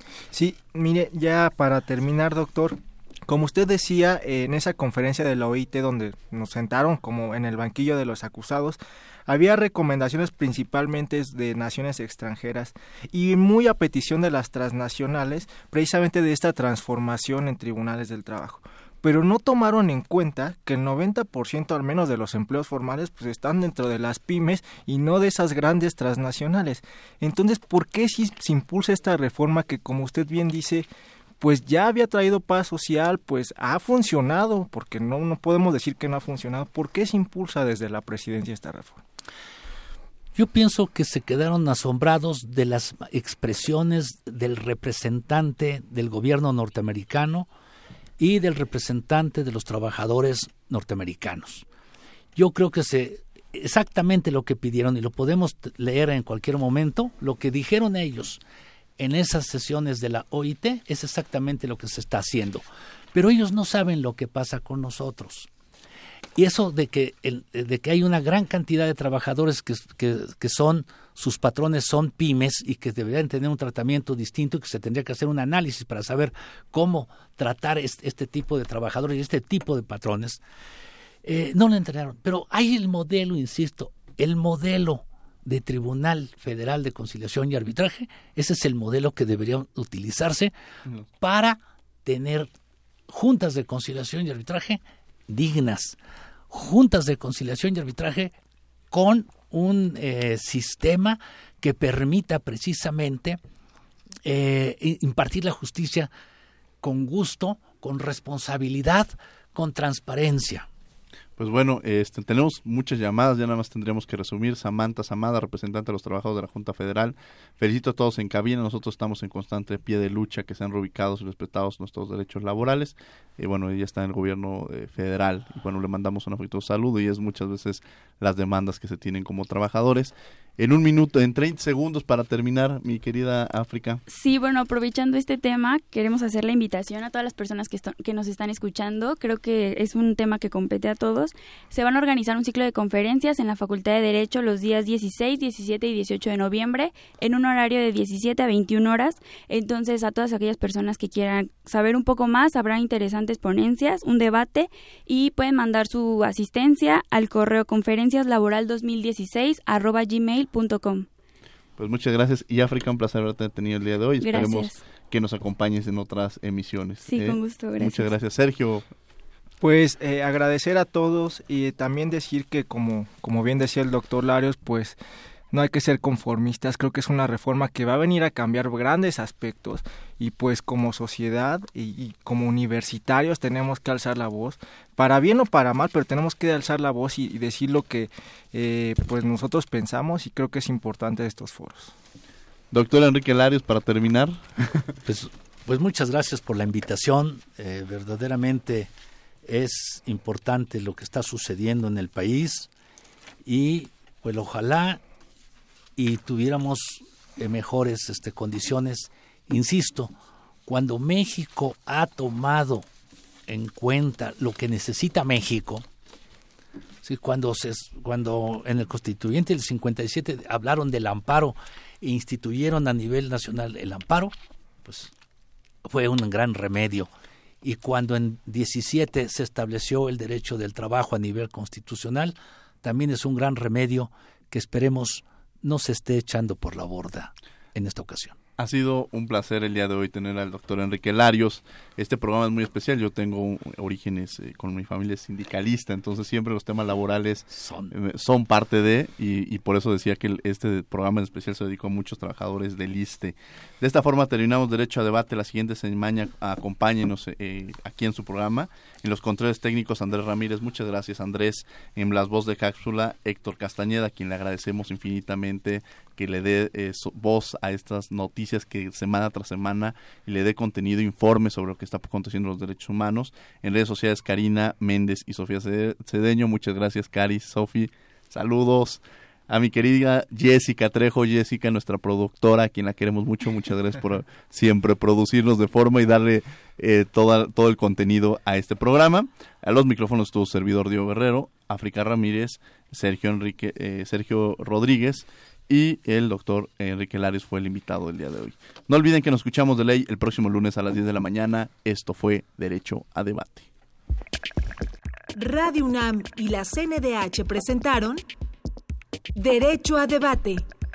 Sí, mire, ya para terminar, doctor, Como usted decía, en esa conferencia de la OIT donde nos sentaron como en el banquillo de los acusados, había recomendaciones principalmente de naciones extranjeras y muy a petición de las transnacionales, precisamente de esta transformación en tribunales del trabajo pero no tomaron en cuenta que el 90% al menos de los empleos formales pues están dentro de las pymes y no de esas grandes transnacionales. Entonces, ¿por qué si se impulsa esta reforma que como usted bien dice, pues ya había traído paz social, pues ha funcionado, porque no, no podemos decir que no ha funcionado. ¿Por qué se impulsa desde la presidencia esta reforma? Yo pienso que se quedaron asombrados de las expresiones del representante del gobierno norteamericano y del representante de los trabajadores norteamericanos. Yo creo que se exactamente lo que pidieron y lo podemos leer en cualquier momento, lo que dijeron ellos en esas sesiones de la OIT es exactamente lo que se está haciendo. Pero ellos no saben lo que pasa con nosotros. Y eso de que, de que hay una gran cantidad de trabajadores que, que, son, sus patrones son pymes y que deberían tener un tratamiento distinto y que se tendría que hacer un análisis para saber cómo tratar este, tipo de trabajadores y este tipo de patrones, eh, no lo entrenaron. Pero hay el modelo, insisto, el modelo de Tribunal Federal de Conciliación y Arbitraje. Ese es el modelo que debería utilizarse para tener juntas de conciliación y arbitraje dignas, juntas de conciliación y arbitraje con un eh, sistema que permita precisamente eh, impartir la justicia con gusto, con responsabilidad, con transparencia. Pues bueno, este, tenemos muchas llamadas, ya nada más tendríamos que resumir. Samantha Samada, representante de los trabajadores de la Junta Federal. Felicito a todos en cabina, nosotros estamos en constante pie de lucha, que sean reubicados y respetados nuestros derechos laborales. Y bueno, ella está en el gobierno eh, federal y bueno, le mandamos un afectuoso saludo y es muchas veces las demandas que se tienen como trabajadores en un minuto, en 30 segundos para terminar, mi querida África. Sí, bueno, aprovechando este tema, queremos hacer la invitación a todas las personas que, que nos están escuchando. Creo que es un tema que compete a todos. Se van a organizar un ciclo de conferencias en la Facultad de Derecho los días 16, 17 y 18 de noviembre, en un horario de 17 a 21 horas. Entonces, a todas aquellas personas que quieran saber un poco más, habrá interesantes ponencias, un debate y pueden mandar su asistencia al correo conferenciaslaboral 2016 arroba gmail pues muchas gracias y África, un placer haberte tenido el día de hoy. Esperemos que nos acompañes en otras emisiones. Sí, con ¿eh? gusto, gracias. Muchas gracias, Sergio. Pues eh, agradecer a todos y también decir que como, como bien decía el doctor Larios, pues no hay que ser conformistas, creo que es una reforma que va a venir a cambiar grandes aspectos y pues como sociedad y, como universitarios tenemos que alzar la voz, para bien o para mal, pero tenemos que alzar la voz y, decir lo que eh, pues nosotros pensamos y creo que es importante estos foros. Doctor Enrique Larios, para terminar. Pues, pues muchas gracias por la invitación, eh, verdaderamente es importante lo que está sucediendo en el país y pues ojalá y tuviéramos eh, mejores este, condiciones. Insisto, cuando México ha tomado en cuenta lo que necesita México, ¿sí? cuando, se, cuando en el constituyente del 57 hablaron del amparo e instituyeron a nivel nacional el amparo, pues fue un gran remedio. Y cuando en 17 se estableció el derecho del trabajo a nivel constitucional, también es un gran remedio que esperemos no se esté echando por la borda en esta ocasión. Ha sido un placer el día de hoy tener al doctor Enrique Larios. Este programa es muy especial. Yo tengo orígenes eh, con mi familia sindicalista, entonces siempre los temas laborales son, eh, parte de, y, por eso decía que este programa en especial se dedicó a muchos trabajadores del ISTE. De esta forma terminamos Derecho a Debate. La siguiente semana acompáñenos eh, aquí en su programa. En los controles técnicos, Andrés Ramírez. Muchas gracias, Andrés. En las voz de cápsula, Héctor Castañeda, a quien le agradecemos infinitamente que le dé eh, voz a estas noticias que semana tras semana y le dé contenido, informe sobre lo que está aconteciendo en los derechos humanos. En redes sociales, Karina Méndez y Sofía Cedeño. Muchas gracias, Cari, Sofi. Saludos a mi querida Jessica Trejo, Jessica, nuestra productora, a quien la queremos mucho. Muchas gracias por siempre producirnos de forma y darle eh, toda, todo el contenido a este programa. A los micrófonos estuvo servidor Diego Guerrero, África Ramírez, Sergio Enrique, eh, Sergio Rodríguez y el doctor Enrique Larios fue el invitado del día de hoy. No olviden que nos escuchamos de ley el próximo lunes a las 10 de la mañana. Esto fue Derecho a Debate. Radio UNAM y la CNDH presentaron Derecho a Debate.